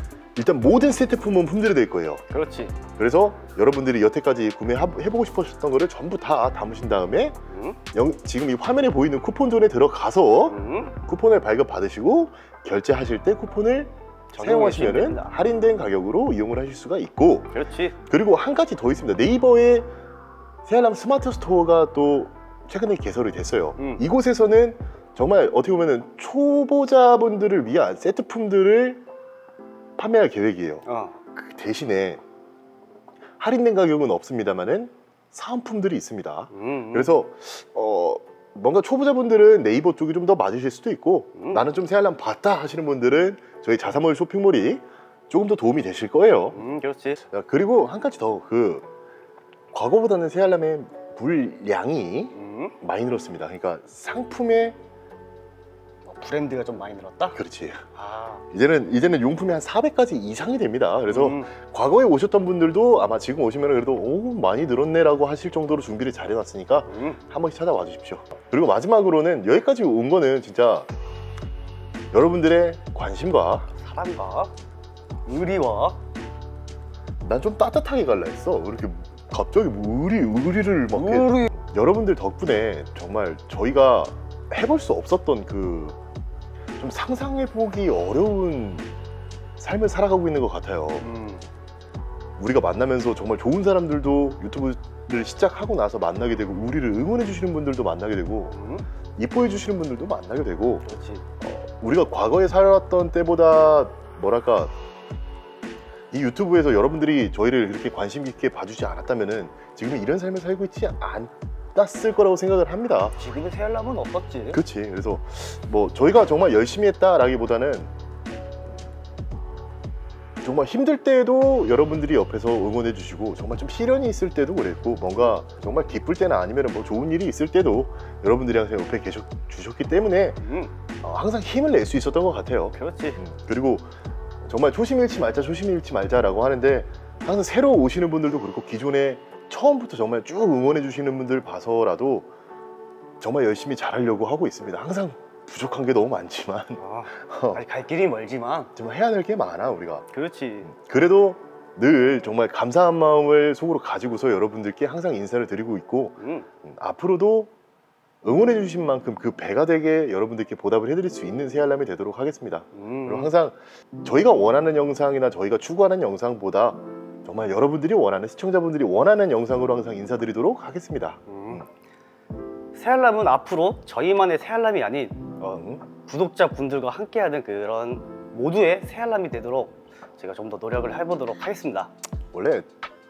일단 모든 세트품은 품절이 거예요. 그렇지. 그래서 여러분들이 여태까지 구매해보고 싶으셨던 거를 전부 다 담으신 다음에 음? 영- 지금 이 화면에 보이는 쿠폰존에 들어가서 음? 쿠폰을 발급 받으시고 결제하실 때 쿠폰을 사용하시면. 할인된 가격으로 이용을 하실 수가 있고 그렇지. 그리고 한 가지 더 있습니다. 네이버에 새알람 스마트 스토어가 또 최근에 개설이 됐어요. 음. 이곳에서는 정말 어떻게 보면은 초보자분들을 위한 세트품들을 판매할 계획이에요. 어. 그 대신에 할인된 가격은 없습니다만은 사은품들이 있습니다. 음, 음. 그래서 어 뭔가 초보자분들은 네이버 쪽이 좀 더 맞으실 수도 있고 음. 나는 좀 새알람 봤다 하시는 분들은 저희 자사몰 쇼핑몰이 조금 더 도움이 되실 거예요. 음, 그렇지. 자, 그리고 한 가지 더 그 과거보다는 새알람의 물량이 음. 많이 늘었습니다. 그러니까 상품의 어, 브랜드가 좀 많이 늘었다. 그렇지. 아. 이제는 이제는 용품이 한 400가지 이상이 됩니다. 그래서 음. 과거에 오셨던 분들도 아마 지금 오시면 그래도 오 많이 늘었네라고 하실 정도로 준비를 잘 해놨으니까 음. 한 번씩 찾아와 주십시오. 그리고 마지막으로는 여기까지 온 거는 진짜 여러분들의 관심과 사랑과 의리와 난 좀 따뜻하게 갈라 했어. 왜 이렇게 갑자기 뭐 의리 의리를 막 의리. 여러분들 덕분에 정말 저희가 해볼 수 없었던 그 좀 상상해보기 어려운 삶을 살아가고 있는 것 같아요. 음. 우리가 만나면서 정말 좋은 사람들도 유튜브를 시작하고 나서 만나게 되고 우리를 응원해 주시는 분들도 만나게 되고 음. 이뻐해 주시는 분들도 만나게 되고 그렇지. 우리가 과거에 살았던 때보다 뭐랄까 이 유튜브에서 여러분들이 저희를 이렇게 관심 있게 봐주지 않았다면은 지금 이런 삶을 살고 있지 않 았을 거라고 생각을 합니다. 지금의 새알람은 없었지. 그렇지. 그래서 뭐 저희가 정말 열심히 했다라기보다는 정말 힘들 때에도 여러분들이 옆에서 응원해 주시고 정말 좀 시련이 있을 때도 그랬고 뭔가 정말 기쁠 때나 아니면 뭐 좋은 일이 있을 때도 여러분들이 항상 옆에 계셔 주셨기 때문에 음. 어, 항상 힘을 낼 수 있었던 것 같아요. 그렇지. 음, 그리고 정말 초심 잃지 말자, 초심 잃지 말자라고 하는데 항상 새로 오시는 분들도 그렇고 기존에 처음부터 정말 쭉 응원해 주시는 분들 봐서라도 정말 열심히 잘하려고 하고 있습니다. 항상 부족한 게 너무 많지만 아, 어, 아직 갈 길이 멀지만 좀 해야 될 게 많아 우리가. 그렇지. 그래도 늘 정말 감사한 마음을 속으로 가지고서 여러분들께 항상 인사를 드리고 있고 음, 음, 앞으로도 응원해 주신 만큼 그 배가 되게 여러분들께 보답을 해드릴 수 있는 새알람이 되도록 하겠습니다. 음. 그리고 항상 저희가 원하는 영상이나 저희가 추구하는 영상보다 정말 여러분들이 원하는 시청자분들이 원하는 영상으로 항상 인사드리도록 하겠습니다. 음. 새알람은 앞으로 저희만의 새알람이 아닌 어, 응? 구독자분들과 함께하는 그런 모두의 새알람이 되도록 제가 좀 더 노력을 해보도록 하겠습니다. 원래